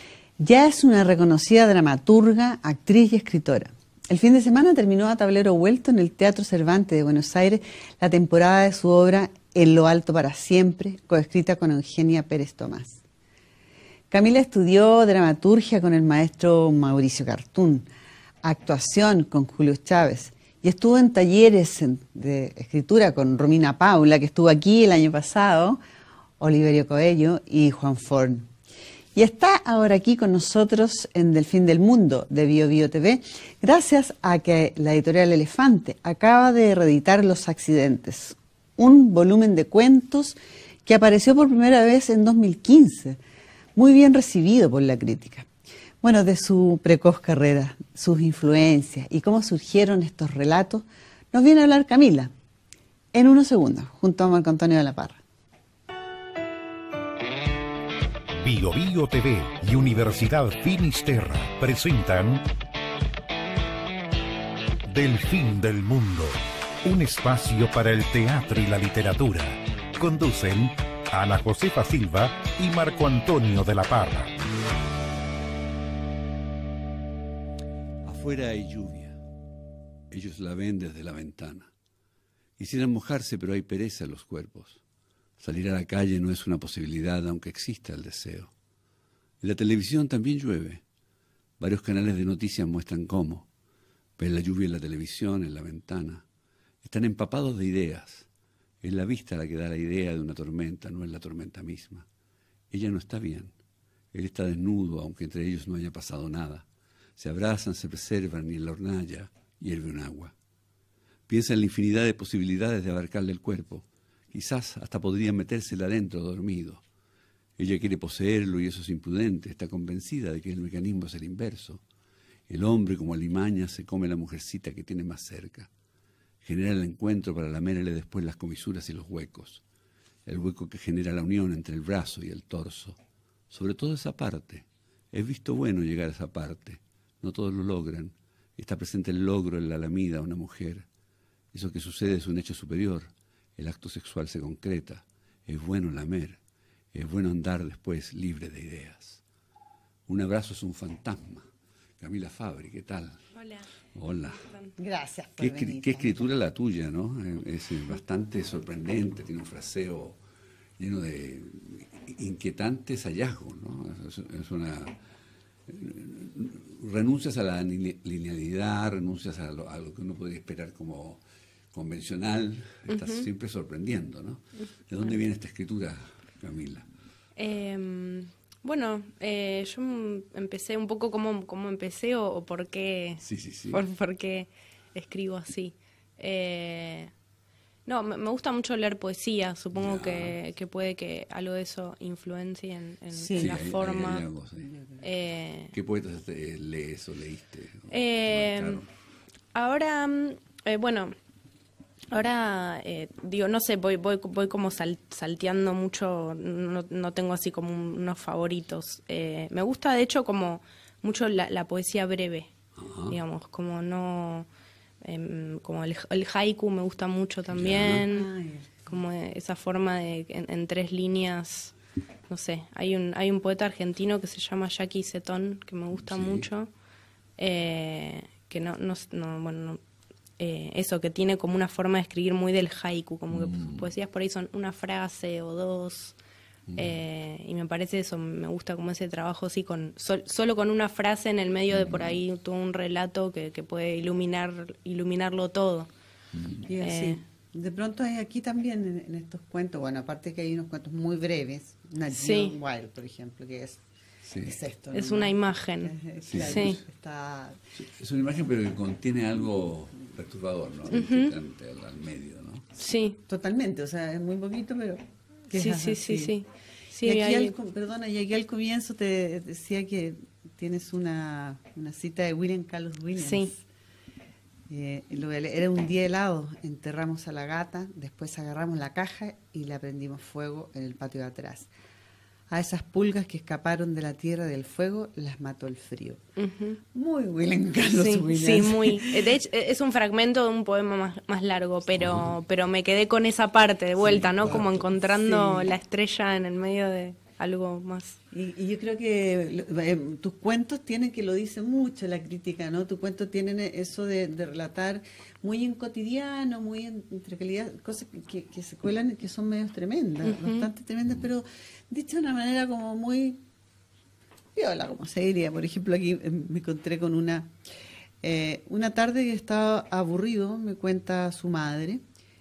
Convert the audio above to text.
ya es una reconocida dramaturga, actriz y escritora. El fin de semana terminó a tablero vuelto en el Teatro Cervantes de Buenos Aires la temporada de su obra En lo alto para siempre, coescrita con Eugenia Pérez Tomás. Camila estudió dramaturgia con el maestro Mauricio Cartún, actuación con Julio Chávez y estuvo en talleres de escritura con Romina Paula, que estuvo aquí el año pasado, Oliverio Coello y Juan Forn. Y está ahora aquí con nosotros en Del Fin del Mundo de Bio Bio TV, gracias a que la editorial Elefante acaba de reeditar Los Accidentes, un volumen de cuentos que apareció por primera vez en 2015, muy bien recibido por la crítica. Bueno, de su precoz carrera, sus influencias y cómo surgieron estos relatos, nos viene a hablar Camila en unos segundos, junto a Marco Antonio de la Parra. Bio, Bio TV y Universidad Finisterra presentan Del fin del mundo, un espacio para el teatro y la literatura. Conducen Ana Josefa Silva y Marco Antonio de la Parra. Afuera hay lluvia. Ellos la ven desde la ventana. Quisieran mojarse, pero hay pereza en los cuerpos. Salir a la calle no es una posibilidad, aunque exista el deseo. En la televisión también llueve. Varios canales de noticias muestran cómo. Ven la lluvia en la televisión, en la ventana. Están empapados de ideas. Es la vista la que da la idea de una tormenta, no es la tormenta misma. Ella no está bien. Él está desnudo, aunque entre ellos no haya pasado nada. Se abrazan, se preservan y en la hornalla hierve un agua. Piensa en la infinidad de posibilidades de abarcarle el cuerpo Quizás hasta podría metérsela adentro dormido. Ella quiere poseerlo y eso es imprudente. Está convencida de que el mecanismo es el inverso. El hombre, como alimaña, se come la mujercita que tiene más cerca. Genera el encuentro para lamerle después las comisuras y los huecos. El hueco que genera la unión entre el brazo y el torso. Sobre todo esa parte. Es visto bueno llegar a esa parte. No todos lo logran. Está presente el logro en la lamida a una mujer. Eso que sucede es un hecho superior el acto sexual se concreta, es bueno lamer, es bueno andar después libre de ideas. Un abrazo es un fantasma. Camila Fabri, ¿qué tal? Hola. Hola. Gracias. Por qué, qué escritura la tuya, ¿no? Es bastante sorprendente, tiene un fraseo lleno de inquietantes hallazgos, ¿no? Es, una renuncias a la linealidad, renuncias a lo, a lo, que uno podría esperar como convencional, estás siempre sorprendiendo, ¿no? ¿De dónde viene esta escritura, Camila? Em, bueno, eh, yo empecé un poco como, como empecé o, por qué, sí, sí, sí. Por, qué escribo así. Eh, no, me, gusta mucho leer poesía, supongo que, puede que algo de eso influencie en, en, la forma. Eh, ¿Qué poetas lees o leíste? ahora, bueno, Ahora, eh, digo, no sé, voy, voy, voy como salteando mucho, no, tengo así como unos favoritos. Eh, me gusta, de hecho, como mucho la, poesía breve, digamos, como no... Em, como el, haiku me gusta mucho también, como esa forma de en, tres líneas, no sé, hay un, hay un poeta argentino que se llama Jackie Setón, que me gusta mucho, eh, que no, no, no, bueno, no, eh, eso, que tiene como una forma de escribir muy del haiku, como que mm. poesías por ahí son una frase o dos. Mm. Eh, y me parece eso, me gusta como ese trabajo así, con solo con una frase en el medio de por ahí mm. todo un relato que, puede iluminar iluminarlo todo. Y así. Eh, de pronto hay aquí también en, estos cuentos, bueno, aparte que hay unos cuentos muy breves, sí. Wild, por ejemplo, que es es esto. Es una imagen. sí. Es una imagen, pero que contiene algo perturbador, ¿no? al, medio, ¿no? Sí. Totalmente, o sea, es muy poquito, pero... Sí, sí, sí, sí, y aquí al, perdona, y aquí al comienzo te decía que tienes una, una cita de William Carlos Williams. Sí. Eh, era un día helado, enterramos a la gata, después agarramos la caja y le prendimos fuego en el patio de atrás. A esas pulgas que escaparon de la tierra del fuego, las mató el frío. Muy William Carlos sí, muy. De hecho, es un fragmento de un poema más, más largo, pero, pero me quedé con esa parte de vuelta, ¿no? Como encontrando la estrella en el medio de algo más. Y, yo creo que eh, tus cuentos tienen, que lo dice mucho la crítica, ¿no? Tus cuentos tienen eso de, relatar muy en cotidiano, muy en, entre calidad, cosas que, que, se cuelan, que son medios tremendas, bastante tremendas, pero dicho de una manera como muy viola, como se diría. Por ejemplo, aquí eh, me encontré con una, eh, una tarde que estaba aburrido, me cuenta su madre,